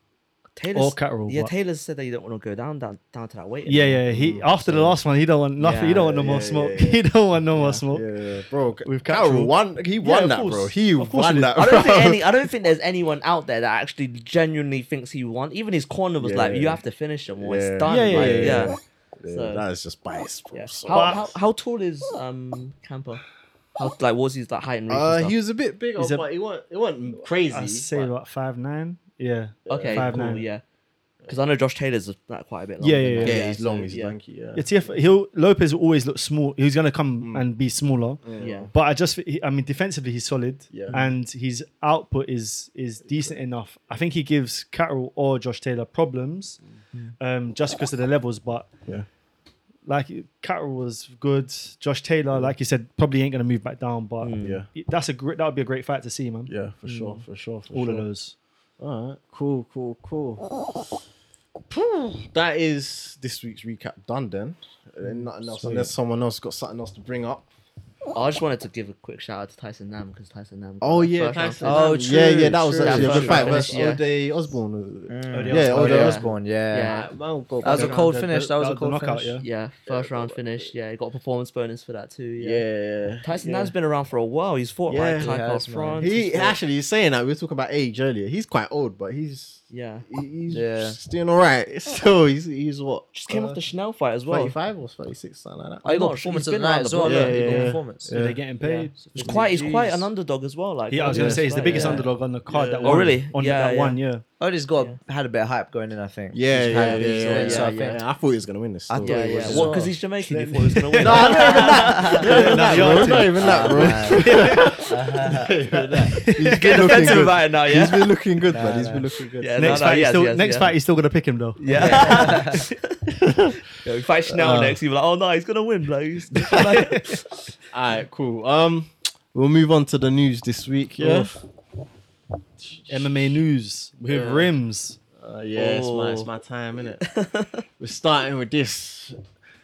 Taylor's, Or Catterall, Yeah, but- Taylor said that you don't want to go down down, down to that weight. Yeah, yeah. He after the last one, he don't want nothing. he don't want no Mm, Yeah, more yeah, yeah, smoke. He yeah. don't want no more smoke. Yeah, bro. We've Carol captured- won. He won of that, course. bro. He Of course won he that. I don't bro. think any. I don't think there's anyone out there that actually genuinely thinks he won. Even his corner was like, Yeah. "You have to finish him, or Yeah. it's done." Yeah, yeah, like, yeah, yeah, yeah, Yeah, So- that is just biased, bro. yeah. So- How, how, how tall is um Camper? How like was his like height and reach? Uh, and stuff? he was a bit bigger, He's a- but he wasn't, it wasn't crazy. I say but- about five nine. Yeah. okay, five cool, nine. yeah. Because I know Josh Taylor's like quite a bit. Yeah, Longer yeah, than that, yeah, he's so, long, he's yeah. lanky, yeah. Yeah, TF, he'll Lopez will always look small. He's gonna come Mm. and be smaller. Yeah. But I just, he- I mean, defensively he's solid, Yeah. and his output is is decent enough. I think he gives Carroll or Josh Taylor problems, um, just because of the levels. But Mm. Yeah. like Carroll was good. Josh Taylor, like you said, probably ain't gonna move back down. But Mm. Yeah. that's a great. That would be a great fight to see, man. Yeah, for sure, for sure, for All sure. of those. All right, cool, cool, cool. that is this week's recap done. Then, And then nothing else, unless someone else got something else to bring up. I just wanted to give a quick shout out to Tyson Nam because Tyson Nam. Oh yeah, first round Tyson. finish. Oh, yeah, true, yeah, that was true. actually That a good first fight. round versus finish, yeah. O'Day Osborne. was it? Mm. Yeah, Oh, Ode yeah. yeah. Osborne, yeah. Yeah. Alright, man, go That was a back. cold The- finish. the- That was the a cold knockout, finish. yeah. Yeah, first round finish. Yeah, he got a performance bonus for that too. Yeah. Yeah, Tyson yeah. Nam's been around for a while. He's fought Yeah. like He Type has, man. France. He he's fought- actually he's saying that we were talking about age earlier. He's quite old, but he's yeah. he- he's Yeah. doing all right. So he's he's what? Just came uh, off the Chanel fight as well. thirty-five or thirty-six, something like that. Oh, you got No, performance he's of the been around night as the well. block. Yeah, Yeah, you got yeah. performance. They're getting paid. It's quite, it's quite an underdog as well. Like, Yeah, I was gonna Yeah. say he's the Right, biggest yeah. underdog on the card. Yeah. That Oh, one, really? On Yeah, that yeah. one, yeah. Ode's got had a bit of hype going in, I think. Yeah, He's hyped, yeah, yeah, he's yeah, already- so I yeah, think- yeah. I thought he was gonna win this. I still. thought Yeah, he yeah. was What? as well. Because he's Jamaican. You thought he was gonna win. No, not even that. Not even that, bro. Not even that, bro. He's been looking Defensive good. about it now, He's yeah. been looking good, man. He's been looking good. Yeah, no, Next no, fight, he's yes, still, yes, next yeah. fight, he's still gonna pick him though. Yeah. yeah, we fight Chanel Uh, next. You're like, oh no, he's gonna win, like, he's- All right, cool. Um, we'll move on to the news this week. Yeah. MMA news with Yeah. rims. Uh, yeah, it's, my, it's Oh. my time, innit? We're starting with this.